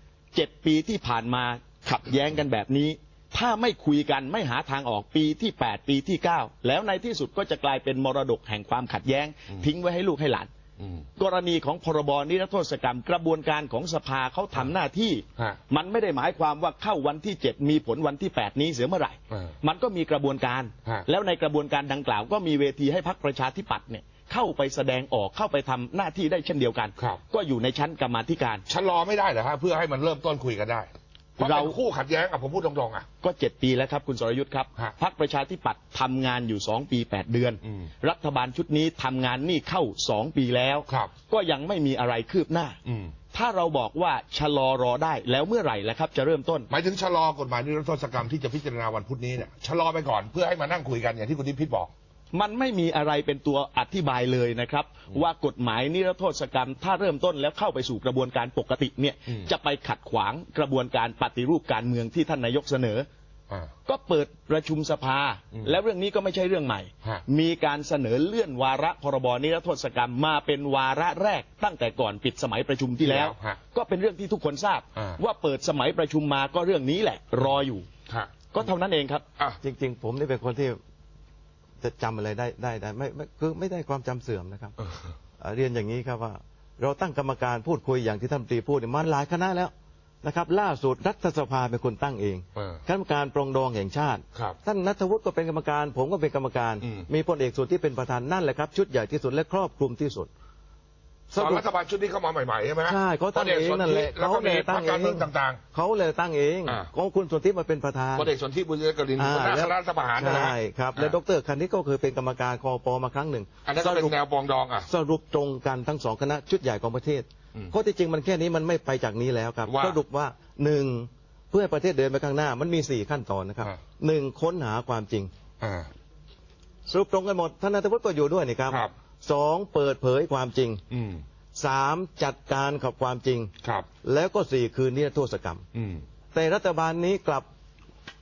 เจ็ดปีที่ผ่านมาขัดแย้งกันแบบนี้ ถ้าไม่คุยกันไม่หาทางออกปีที่ 8 ปีที่ 9 แล้วในที่สุดก็จะกลายเป็นมรดกแห่งความขัดแย้งอืมทิ้งไว้ให้ลูกให้หลานอืม กรณีของพรบนิรโทษกรรม กระบวนการของสภาเขาทำหน้าที่ฮะมันไม่ได้หมายความว่าเข้าวันที่ 7 มีผลวันที่ 8 นี้เสียเมื่อไหร่เออมันก็มีกระบวนการฮะแล้วในกระบวนการดังกล่าว ก็มีเวทีให้พรรคประชาธิปัตย์เนี่ยเข้าไปแสดงออกเข้าไปทำหน้าที่ได้เช่นเดียวกันครับก็อยู่ในชั้นกรรมาธิการชะลอไม่ได้เหรอฮะเพื่อให้มันเริ่มต้นคุยกันได้ เพราะเราเป็นคู่ขัดแย้งอะผมพูดตรงๆอะ ก็เจ็ดปีแล้วครับคุณสรยุทธ์ครับฮะพรรคประชาธิปัตย์ทำงานอยู่สองปีแปดเดือน อืมรัฐบาลชุดนี้ทำงานนี่เข้าสองปีแล้ว ครับ ก็ยังไม่มีอะไรคืบหน้า อืมถ้าเราบอกว่าชะลอรอได้แล้วเมื่อไหร่แล้วครับ จะเริ่มต้น หมายถึงชะลอกฎหมายนิรโทษกรรมที่จะพิจารณาวันพุธนี้เนี่ยชะลอไปก่อนเพื่อให้มานั่งคุยกันอย่างที่คุณนิพิษบอก มันไม่มีอะไรเป็นตัวอธิบายเลยนะครับ ว่ากฎหมายนิรโทษกรรม ถ้าเริ่มต้นแล้วเข้าไปสู่กระบวนการปกติเนี่ยอืมจะไปขัดขวางกระบวนการปฏิรูปการเมืองที่ท่านนายกเสนออ่าก็เปิดประชุมสภาอืมแล้วเรื่องนี้ก็ไม่ใช่เรื่องใหม่ฮะมีการเสนอเลื่อนวาระพรบนิรโทษกรรมมาเป็นวาระแรก ตั้งแต่ก่อนปิดสมัยประชุมที่แล้วฮะก็เป็นเรื่องที่ทุกคนทราบอ่าว่าเปิดสมัยประชุมมาก็เรื่องนี้แหละ รออยู่ฮะก็เท่านั้นเองครับอะจริง ๆ ผมนี่เป็นคนที่ จะจำอะไรได้ได้ได้ไม่ไม่คือไม่ได้ความจำเสื่อมนะครับเออเอ่อเรียนอย่างนี้ครับว่า เราตั้งกรรมการพูดคุยอย่างที่ท่านตรีพูดเนี่ยมันหลายคณะแล้วนะครับ ล่าสุดรัฐสภาเป็นคนตั้งเองเออคณะกรรมการปรองดองแห่งชาติครับท่านนัทวุฒิก็เป็นกรรมการ ผมก็เป็นกรรมการอืมมีพลเอกสุทธิเป็นประธานนั่นแหละครับ ชุดใหญ่ที่สุดและครอบคลุมที่สุด ตอนรัฐบาลชุดนี้เข้ามาใหม่ๆใช่ไหมฮะใช่เขาตั้งเองนั่นแหละแล้วก็มีเลยพรตั้รงคการเมืองต่าง เขาเลยตั้งเองอ่า ของคุณสุทธิมาเป็นประธานๆพลเอกสนธิบุญยกรินทร์หัวหน้าคณะรัฐประหารนะฮะใช่ครับ และดรคันนี้ก็เคยเป็นกรรมการคอปอมาครั้งหนึ่งอันนั้นก็เป็นสรุปแนวปรองดองอะ สรุปตรงกันทั้งสองคณะชุดใหญ่ของประเทศอืมข้อที่จริงมันแค่นี้มันไม่ไปจากนี้แล้วครับว่าสรุปว่าหนึ่งเพื่อให้ประเทศเดินไปข้างหน้ามันมีสี่ขั้นตอนนะครับอ่า หนึ่งค้นหาความจริง อ่า สรุปตรงกันหมดท่านนัทวุฒิก็อยู่ด้วยนี่ครับ ครับ สองเปิดเผยความจริงอืมสามจัดการกับความจริง ครับ แล้วก็สี่คือนิรโทษกรรม อืม แต่รัฐบาลนี้กลับ